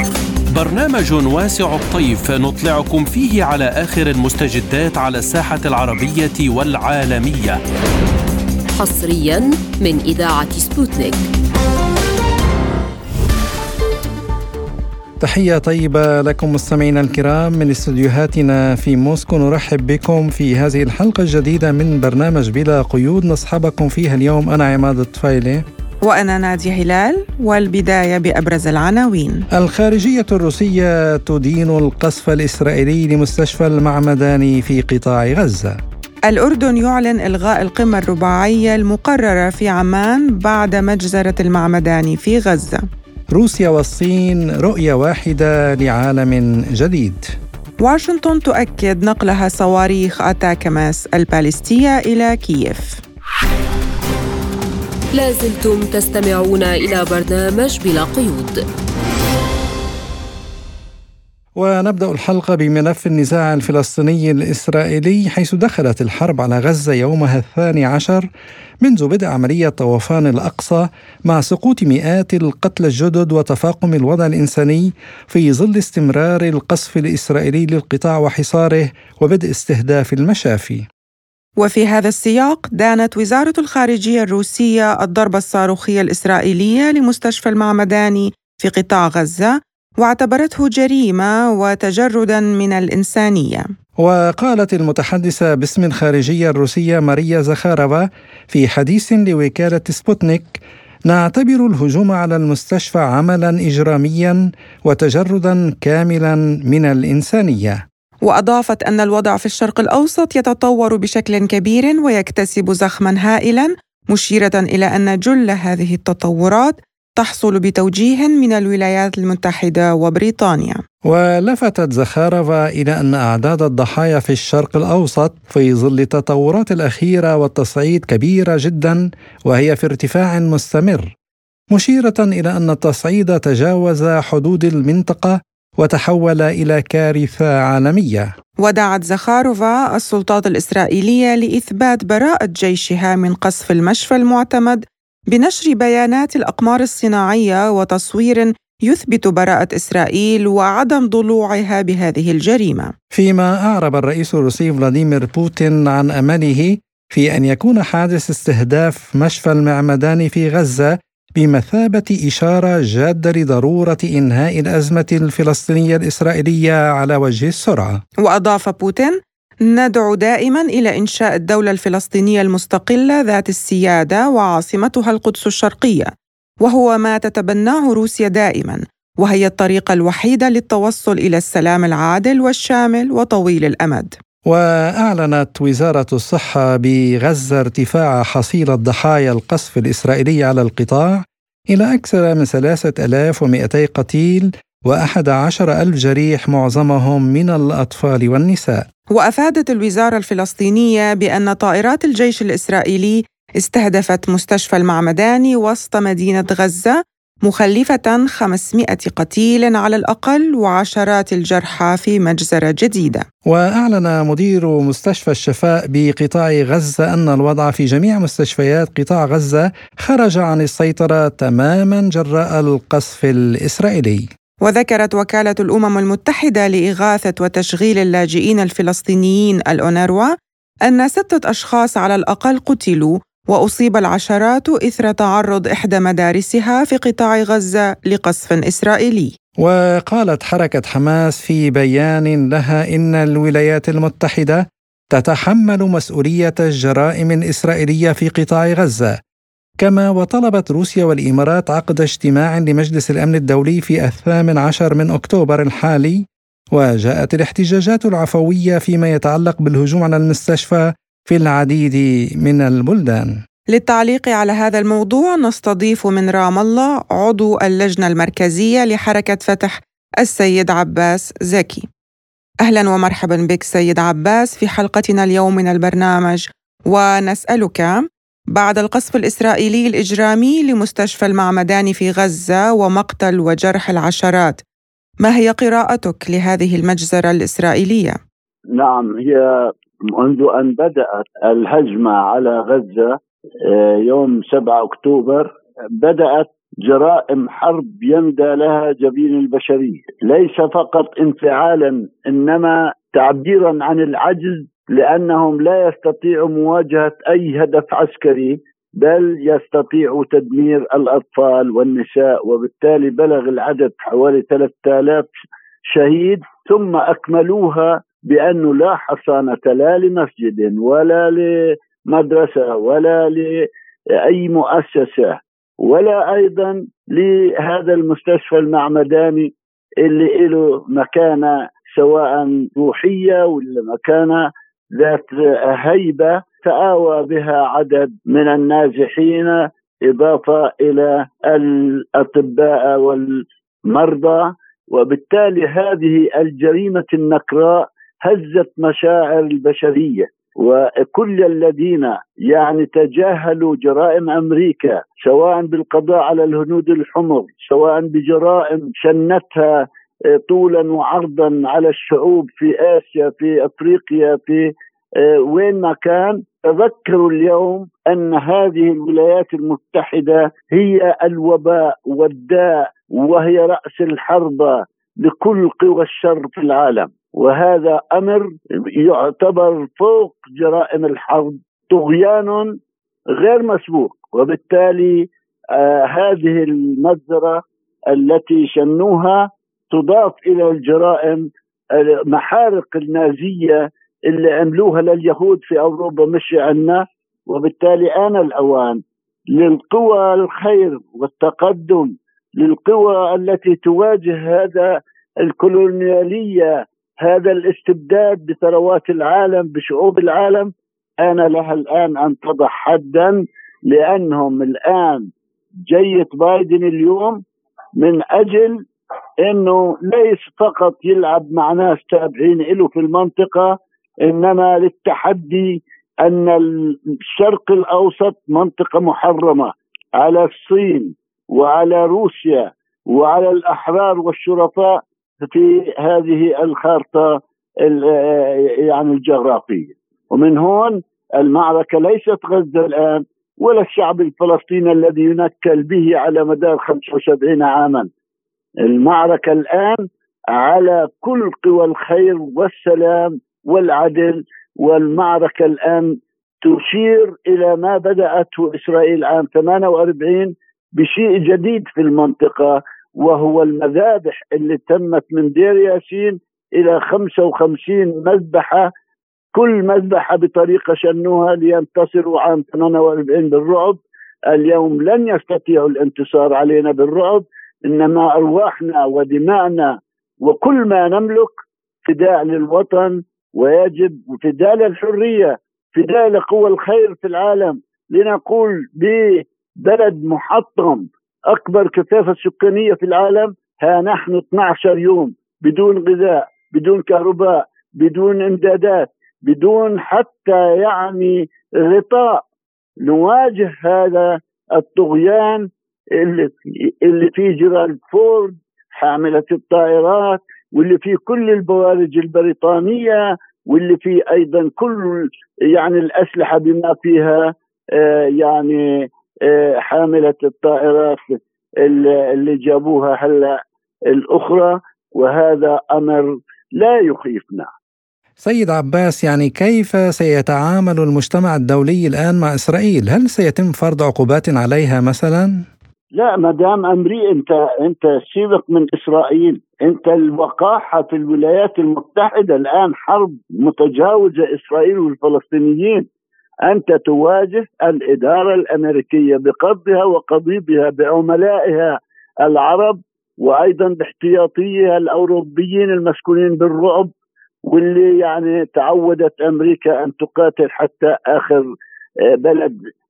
برنامج واسع الطيف نطلعكم فيه على آخر المستجدات على الساحة العربية والعالمية. حصريا من إذاعة سبوتنيك. تحية طيبة لكم مستمعينا الكرام من استديوهاتنا في موسكو. نرحب بكم في هذه الحلقة الجديدة من برنامج بلا قيود. نصحبكم فيها اليوم أنا عماد الطفيلي. وأنا نادية هلال والبداية بأبرز العناوين. الخارجية الروسية تدين القصف الإسرائيلي لمستشفى المعمداني في قطاع غزة. الأردن يعلن إلغاء القمة الرباعية المقررة في عمان بعد مجزرة المعمداني في غزة. روسيا والصين رؤية واحدة لعالم جديد. واشنطن تؤكد نقلها صواريخ أتاكماس البالستية إلى كييف. لازلتم تستمعون إلى برنامج بلا قيود. ونبدأ الحلقة بملف النزاع الفلسطيني الإسرائيلي حيث دخلت الحرب على غزة يومها الثاني عشر منذ بدء عملية طوفان الأقصى مع سقوط مئات القتلى الجدد وتفاقم الوضع الإنساني في ظل استمرار القصف الإسرائيلي للقطاع وحصاره وبدء استهداف المشافي. وفي هذا السياق دانت وزارة الخارجية الروسية الضربة الصاروخية الإسرائيلية لمستشفى المعمداني في قطاع غزة واعتبرته جريمة وتجردا من الإنسانية. وقالت المتحدثة باسم الخارجية الروسية ماريا زخارفا في حديث لوكالة سبوتنيك نعتبر الهجوم على المستشفى عملا إجراميا وتجردا كاملا من الإنسانية. وأضافت أن الوضع في الشرق الأوسط يتطور بشكل كبير ويكتسب زخما هائلا مشيرة إلى أن جل هذه التطورات تحصل بتوجيه من الولايات المتحدة وبريطانيا. ولفتت زخارفا إلى أن أعداد الضحايا في الشرق الأوسط في ظل التطورات الأخيرة والتصعيد كبيره جدا وهي في ارتفاع مستمر مشيرة إلى أن التصعيد تجاوز حدود المنطقة وتحول إلى كارثة عالمية ودعت زخاروفا السلطات الإسرائيلية لإثبات براءة جيشها من قصف المشفى المعتمد بنشر بيانات الأقمار الصناعية وتصوير يثبت براءة إسرائيل وعدم ضلوعها بهذه الجريمة. فيما أعرب الرئيس الروسي فلاديمير بوتين عن أمله في أن يكون حادث استهداف مشفى المعمدان في غزة بمثابة إشارة جادة لضرورة إنهاء الأزمة الفلسطينية الإسرائيلية على وجه السرعة. وأضاف بوتين: ندعو دائما إلى إنشاء الدولة الفلسطينية المستقلة ذات السيادة وعاصمتها القدس الشرقية وهو ما تتبناه روسيا دائما وهي الطريقة الوحيدة للتوصل إلى السلام العادل والشامل وطويل الأمد وأعلنت وزارة الصحة بغزة ارتفاع حصيلة ضحايا القصف الإسرائيلي على القطاع إلى أكثر من 3200 قتيل وأحد عشر ألف جريح معظمهم من الأطفال والنساء. وأفادت الوزارة الفلسطينية بأن طائرات الجيش الإسرائيلي استهدفت مستشفى المعمداني وسط مدينة غزة مخلفة 500 قتيل على الأقل وعشرات الجرحى في مجزرة جديدة. وأعلن مدير مستشفى الشفاء بقطاع غزة أن الوضع في جميع مستشفيات قطاع غزة خرج عن السيطرة تماما جراء القصف الإسرائيلي. وذكرت وكالة الأمم المتحدة لإغاثة وتشغيل اللاجئين الفلسطينيين الأونروا أن ستة أشخاص على الأقل قتلوا وأصيب العشرات إثر تعرض إحدى مدارسها في قطاع غزة لقصف إسرائيلي. وقالت حركة حماس في بيان لها إن الولايات المتحدة تتحمل مسؤولية الجرائم الإسرائيلية في قطاع غزة كما وطلبت روسيا والإمارات عقد اجتماع لمجلس الأمن الدولي في الثامن عشر من أكتوبر الحالي وجاءت الاحتجاجات العفوية فيما يتعلق بالهجوم على المستشفى في العديد من البلدان. للتعليق على هذا الموضوع نستضيف من رام الله عضو اللجنة المركزية لحركة فتح السيد عباس زكي. أهلا ومرحبا بك سيد عباس في حلقتنا اليوم من البرنامج. ونسألك بعد القصف الإسرائيلي الإجرامي لمستشفى المعمداني في غزة ومقتل وجرح العشرات ما هي قراءتك لهذه المجزرة الإسرائيلية؟ نعم هي منذ أن بدأت الهجمة على غزة آه، يوم 7 أكتوبر بدأت جرائم حرب يندى لها جبين البشرية، ليس فقط انفعالا إنما تعبيرا عن العجز لأنهم لا يستطيعوا مواجهة أي هدف عسكري بل يستطيعوا تدمير الأطفال والنساء وبالتالي بلغ العدد حوالي 3000 شهيد ثم أكملوها بانه لا حصانة لا لمسجد ولا لمدرسة ولا لأي مؤسسة ولا أيضا لهذا المستشفى المعمداني اللي له مكانه سواء روحية ولا مكانه ذات هيبة تآوى بها عدد من النازحين إضافة إلى الأطباء والمرضى وبالتالي هذه الجريمة النكراء هزت مشاعر البشرية وكل الذين يعني تجاهلوا جرائم أمريكا سواء بالقضاء على الهنود الحمر سواء بجرائم شنتها طولا وعرضا على الشعوب في آسيا في أفريقيا في آه، وين ما كان. تذكروا اليوم أن هذه الولايات المتحدة هي الوباء والداء وهي رأس الحرب لكل قوى الشر في العالم. وهذا أمر يعتبر فوق جرائم الحرب طغيان غير مسبوق. وبالتالي آه هذه المجزرة التي شنوها تضاف إلى الجرائم محارق النازية اللي عملوها لليهود في أوروبا مش عنا. وبالتالي آن الأوان للقوى الخير والتقدم للقوى التي تواجه هذا الكولونيالية هذا الاستبداد بثروات العالم بشعوب العالم آن لها الآن أن تضع حدا لأنهم الآن جيت بايدن اليوم من أجل أنه ليس فقط يلعب مع ناس تابعين له في المنطقة إنما للتحدي أن الشرق الأوسط منطقة محرمة على الصين وعلى روسيا وعلى الأحرار والشرفاء في هذه الخارطة يعني الجغرافية. ومن هون المعركة ليست غزة الآن ولا الشعب الفلسطيني الذي ينكل به على مدار 75 عاما. المعركة الآن على كل قوى الخير والسلام والعدل والمعركة الآن تشير إلى ما بدأته إسرائيل عام 48 بشيء جديد في المنطقة. وهو المذابح اللي تمت من دير ياسين إلى 55 مذبحة. كل مذبحة بطريقة شنوها لينتصروا عام 48 بالرعب. اليوم لن يستطيعوا الانتصار علينا بالرعب إنما أرواحنا ودماءنا وكل ما نملك فداء للوطن ويجب فداء للحرية فداء لقوى الخير في العالم. لنقول ببلد محطم. أكبر كثافة سكانية في العالم ها نحن 12 يوم بدون غذاء بدون كهرباء بدون إمدادات بدون حتى يعني غطاء. نواجه هذا الطغيان اللي اللي فيه جيرالد فورد حاملة الطائرات واللي فيه كل البوارج البريطانية واللي فيه أيضا كل يعني الأسلحة بما فيها آه يعني حاملة الطائرات اللي جابوها هلا الأخرى وهذا أمر لا يخيفنا سيد عباس يعني كيف سيتعامل المجتمع الدولي الآن مع إسرائيل؟ هل سيتم فرض عقوبات عليها مثلا؟ لا ما دام أمري انت أنت سيبك من إسرائيل أنت الوقاحة في الولايات المتحدة الآن حرب متجاوزة إسرائيل والفلسطينيين أنت تواجه الإدارة الأمريكية بقبضها وقضيبها بعملائها العرب وأيضا باحتياطيها الأوروبيين المسكونين بالرعب واللي يعني تعودت أمريكا أن تقاتل حتى آخر آه، بلد